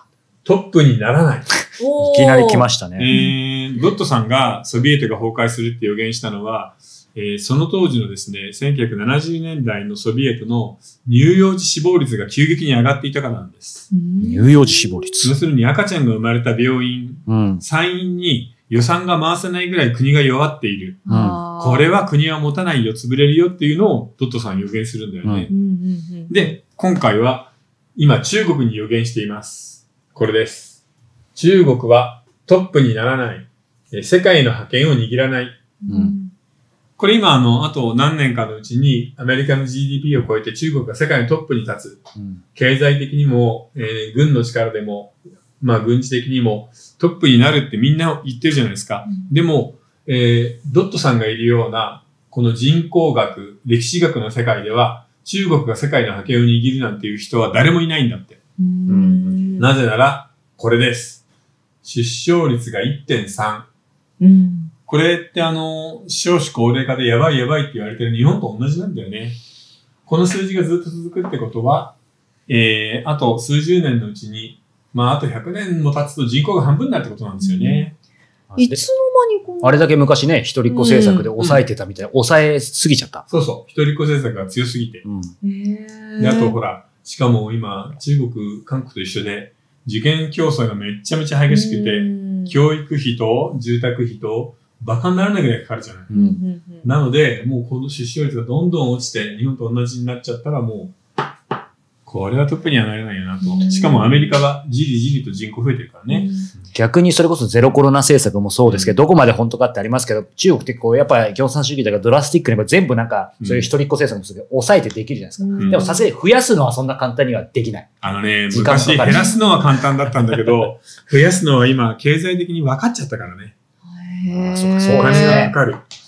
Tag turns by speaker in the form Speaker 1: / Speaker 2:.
Speaker 1: トップにならない。
Speaker 2: いきなり来ま
Speaker 3: し
Speaker 2: したね。
Speaker 1: えー、ドットさんがソビエトが崩壊するって予言したのは、えーその当時のですね、1970年代のソビエトの乳幼児死亡率が急激に上がっていたからなんです。
Speaker 3: た。
Speaker 2: 乳幼児死亡率。
Speaker 1: 要するに赤ちゃんが生まれた病院、
Speaker 2: うん。
Speaker 1: 産院に予算が回せないぐらい国が弱っている。
Speaker 2: うん
Speaker 3: あー
Speaker 1: これは国は持たないよ、潰れるよっていうのをドットさん予言するんだよね。
Speaker 3: うんうんうん
Speaker 1: で、今回は今中国に予言しています。これです。中国はトップにならない。え世界の覇権を握らない。
Speaker 2: うん
Speaker 3: うん
Speaker 1: これ今あの、あと何年かのうちにアメリカの GDP を超えて中国が世界のトップに立つ。
Speaker 2: うん
Speaker 1: 経済的にも、えー軍の力でも、まあ軍事的にもトップになるってみんな言ってるじゃないですか。でも、えードットさんがいるような、この人口学、歴史学の世界では、中国が世界の覇権を握るなんていう人は誰もいないんだって。
Speaker 3: うん
Speaker 1: なぜなら、これです。出生率が1.3。
Speaker 3: うん
Speaker 1: これってあの、少子高齢化でやばいやばいって言われてる日本と同じなんだよね。この数字がずっと続くってことは、えー、あと数十年のうちに、まああと100年も経つと人口が半分になるってことなんですよね。
Speaker 3: いつの間にこう
Speaker 2: あれだけ昔ね、一人っ子政策で抑えてたみたいな、抑えすぎちゃった。
Speaker 1: そうそう。一人っ子政策が強すぎて。
Speaker 2: うん。
Speaker 1: で、
Speaker 3: へ
Speaker 1: あと
Speaker 3: ー
Speaker 1: ほら、しかも今、中国、韓国と一緒で、受験競争がめっちゃめちゃ激しくて、
Speaker 3: うん
Speaker 1: 教育費と住宅費と、バカにならないぐらいかかるじゃない。
Speaker 3: う
Speaker 2: う
Speaker 3: んうん
Speaker 2: ん。
Speaker 3: うん
Speaker 1: なので、もうこの出生率がどんどん落ちて、日本と同じになっちゃったらもう、これはトップにはなれないよな
Speaker 3: う
Speaker 1: と。
Speaker 3: ん
Speaker 1: しかもアメリカはじりじりと人口増えてるからね。
Speaker 2: 逆にそれこそゼロコロナ政策もそうですけど、どこまで本当かってありますけど、中国ってこう、やっぱり共産主義だからドラスティックにやっぱ全部なんか
Speaker 1: う、ん
Speaker 2: そういう一人っ子政策もそうですけど、抑えてできるじゃないですか。
Speaker 3: うん
Speaker 2: でもさすがに増やすのはそんな簡単にはできない。
Speaker 1: あのね、
Speaker 2: 時間
Speaker 1: 昔
Speaker 2: か
Speaker 1: 減
Speaker 2: かる
Speaker 1: らすのは簡単だったんだけ ど、増やすのは今経済的に分かっちゃったからね。
Speaker 3: へー
Speaker 2: そうかそう
Speaker 1: お
Speaker 2: か
Speaker 1: 金がかかる。